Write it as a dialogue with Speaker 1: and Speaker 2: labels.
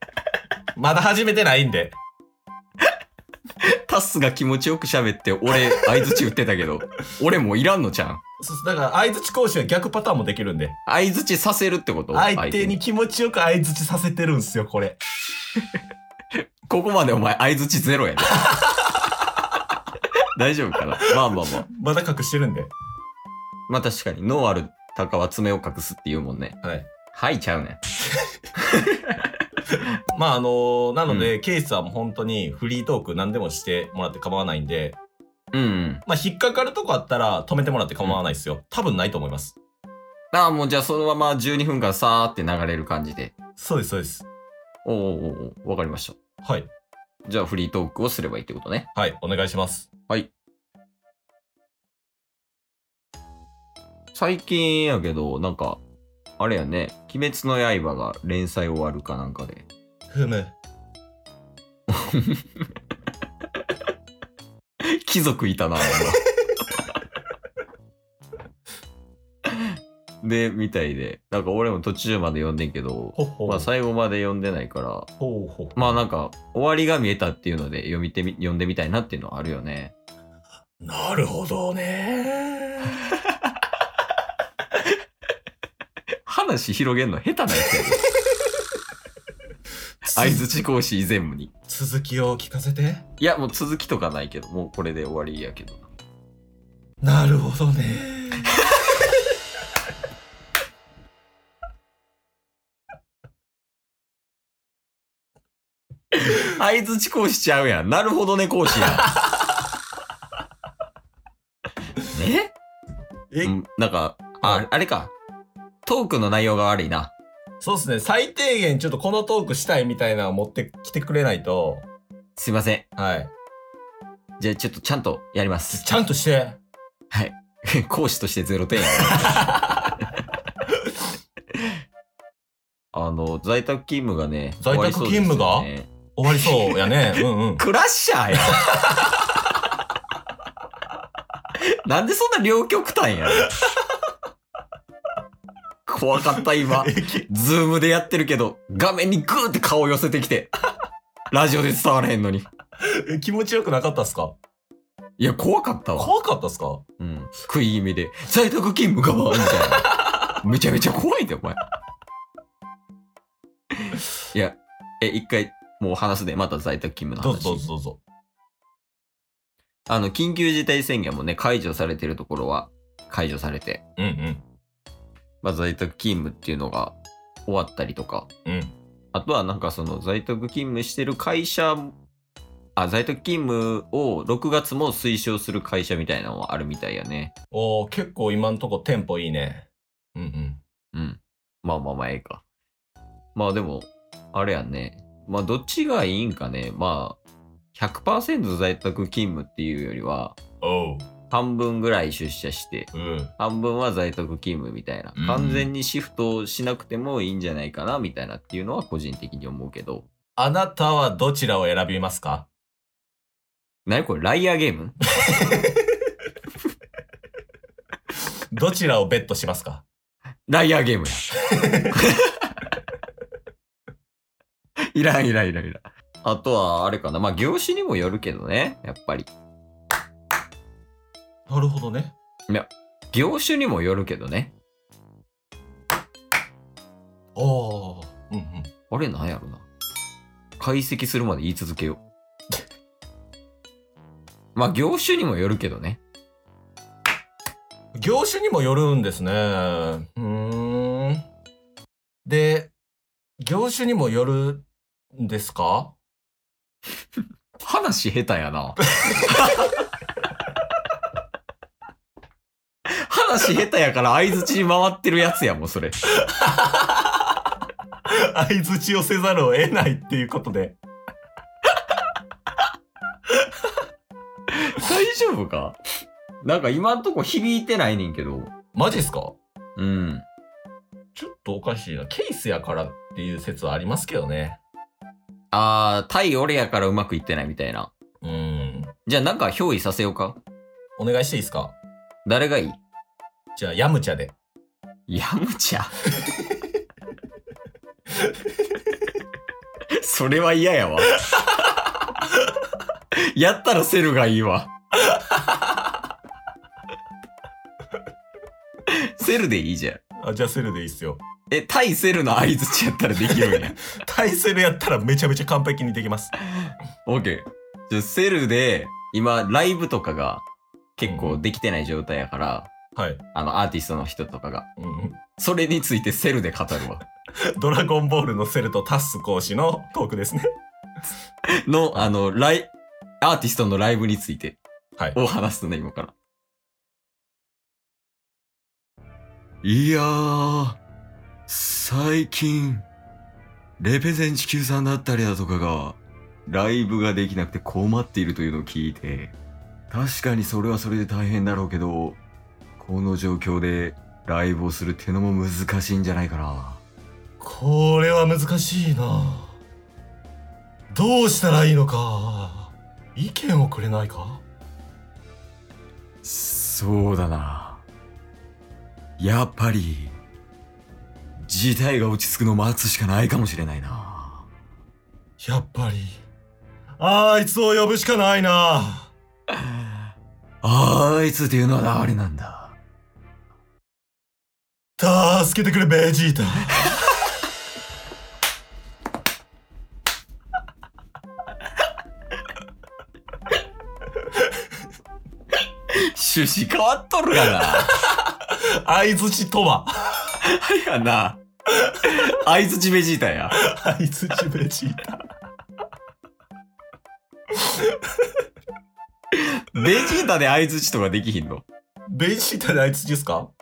Speaker 1: まだ始めてないんで。
Speaker 2: タスが気持ちよく喋って、俺、相槌打ってたけど、 俺もういらんのじゃん。
Speaker 1: そうだから相槌講師は逆パターンもできるんで。
Speaker 2: 相槌させるってこと
Speaker 1: 相手に。気持ちよく相槌させてるんすよ、これ。
Speaker 2: ここまでお前、相槌ゼロやで。 大丈夫かなまあまあまあ。
Speaker 1: まだ隠してるんで。
Speaker 2: まあ確かに、脳ある鷹は爪を隠すって言うもんね。
Speaker 1: はい。
Speaker 2: はい、ちゃうねん。
Speaker 1: まああのーなので、ケースはもう本当にフリートーク何でもしてもらって構わないんで、
Speaker 2: うんうん。
Speaker 1: まあ引っかかるとこあったら止めてもらって構わないですよ。多分ないと思います。
Speaker 2: ああ、もうじゃあそのまま12分間さーって流れる感じで。
Speaker 1: そうです、そうです。
Speaker 2: おーおーおーわかりました。
Speaker 1: はい。
Speaker 2: じゃあフリートークをすればいいってことね。
Speaker 1: はい、お願いします。
Speaker 2: 最近やけど、なんか、あれやね、鬼滅の刃が連載終わるかなんかで。
Speaker 1: ふむ。
Speaker 2: 貴族いたな、俺は で、みたいで。なんか俺も途中まで読んでんけど、
Speaker 1: ほほう。
Speaker 2: まあ最後まで読んでないから、
Speaker 1: ほうほう。
Speaker 2: まあなんか終わりが見えたっていうので読みてみ、読んでみたいなっていうのはあるよね。
Speaker 1: なるほど ね。
Speaker 2: 話広げんの下手なやつやで。相槌講師以前に。
Speaker 1: 続きを聞かせて。
Speaker 2: いや、もう続きとかないけど、もうこれで終わりやけど。
Speaker 1: なるほどね。
Speaker 2: 相づち講師ちゃうやん。なるほどね、講師やん。ね
Speaker 1: え
Speaker 2: うんなんか、あ、あれか。トークの内容が悪いな。
Speaker 1: そうですね。最低限ちょっとこのトークしたいみたいなのを持ってきてくれないと。
Speaker 2: すいません。
Speaker 1: はい。
Speaker 2: じゃあちょっとちゃんとやります。
Speaker 1: ちゃんとして。
Speaker 2: はい。 講師として0点や。 あの、在宅勤務がね、
Speaker 1: 在宅勤務が
Speaker 2: 終わりそうですよ
Speaker 1: 終わ
Speaker 2: ね
Speaker 1: りそうや ね。うんうん。
Speaker 2: クラッシャーや。なんでそんな両極端や。怖かった今。ズームでやってるけど、画面にグーって顔寄せてきて。ラジオで伝わらへんのに。
Speaker 1: え気持ちよくなかったっすか
Speaker 2: いや、怖かったわ。
Speaker 1: 怖かったっすか
Speaker 2: うん。食い気味で、在宅勤務かもみたいな。めちゃめちゃ怖いで、お前。いや、え、一回、もう話すで、また在宅勤務の
Speaker 1: どうぞど
Speaker 2: 話。
Speaker 1: うぞどうぞ。
Speaker 2: あの、緊急事態宣言もね、解除されてるところは解除されて、
Speaker 1: うんうん。
Speaker 2: まあ、在宅勤務っていうのが終わったりとか、
Speaker 1: うん。
Speaker 2: あとはなんかその在宅勤務してる会社、あ、在宅勤務を6月も推奨する会社みたいなのはあるみたいやね。
Speaker 1: おー結構今んとこテンポいいね。うんうん。
Speaker 2: うん。まあまあまあ、ええか。まあでも、あれやね。まあどっちがいいんかね。まあ、100%在宅勤務っていうよりは、
Speaker 1: おう。
Speaker 2: 半分ぐらい出社して、
Speaker 1: うん。
Speaker 2: 半分は在宅勤務みたいな
Speaker 1: うん
Speaker 2: 完全にシフトをしなくてもいいんじゃないかなみたいなっていうのは個人的に思うけど
Speaker 1: あなたはどちらを選びますか
Speaker 2: 何これライアーゲー ム
Speaker 1: どちらをベットしますか
Speaker 2: ライアーゲームやいらんいらんいらんいらんあとはあれかなまあ業種にもよるけどねやっぱり
Speaker 1: なるほどね。
Speaker 2: 業種にもよるけどね
Speaker 1: おー。うんうん。
Speaker 2: あれなんやろな解析するまで言い続け ようまあ業種にもよるけどね
Speaker 1: 業種にもよるんですね。うーん。で、業種にもよるんですか
Speaker 2: 話下手やな。話下手やから相づちに回ってるやつやもん、それ。
Speaker 1: 相づちをせざるを得ないっていうことで。
Speaker 2: 大丈夫かなんか今んとこ響いてないねんけど。
Speaker 1: マジっすか
Speaker 2: うん。
Speaker 1: ちょっとおかしいな。ケースやからっていう説はありますけどね。
Speaker 2: あー、対俺やからうまくいってないみたいな。
Speaker 1: うーん。
Speaker 2: じゃあなんか憑依させようか
Speaker 1: お願いしていいですか
Speaker 2: 誰がい
Speaker 1: じゃあ、ヤムチャで。
Speaker 2: いヤムチャ。それは嫌やわ。やったらセルがいいわ。セルでいいじゃん。
Speaker 1: あ、じゃあセルでいいっすよ。
Speaker 2: え、対セルの相づちやったらできるんや。
Speaker 1: 対セルやったらめちゃめちゃ完璧にできます。
Speaker 2: オッケー。じゃあセルで、今、ライブとかが結構できてない状態やから、
Speaker 1: はい。
Speaker 2: あの、アーティストの人とかが。
Speaker 1: うんうん、
Speaker 2: それについてセルで語るわ。
Speaker 1: ドラゴンボールのセルとタッス講師のトークですね。
Speaker 2: の、あの、ライ、アーティストのライブについて、
Speaker 1: はい
Speaker 2: を話すね、今から。いやー、最近、レペゼン地球さんだったりだとかが、ライブができなくて困っているというのを聞いて、確かにそれはそれで大変だろうけど、この状況でライブをするってのも難しいんじゃないかな。
Speaker 1: これは難しいな。どうしたらいいのか。意見をくれないか
Speaker 2: そうだな。やっぱり、事態が落ち着くのを待つしかないかもしれないな。
Speaker 1: やっぱり。あいつを呼ぶしかないな。
Speaker 2: あいつっていうのはあれなんだ。
Speaker 1: 助けてくれ、ベジータ。
Speaker 2: 趣旨変わっとるがな。
Speaker 1: 相づちとは。
Speaker 2: やな。相づちベジータや。
Speaker 1: 相づちベジータ。
Speaker 2: ベジータで相づちとかできひんの。
Speaker 1: ベジータで相づちですか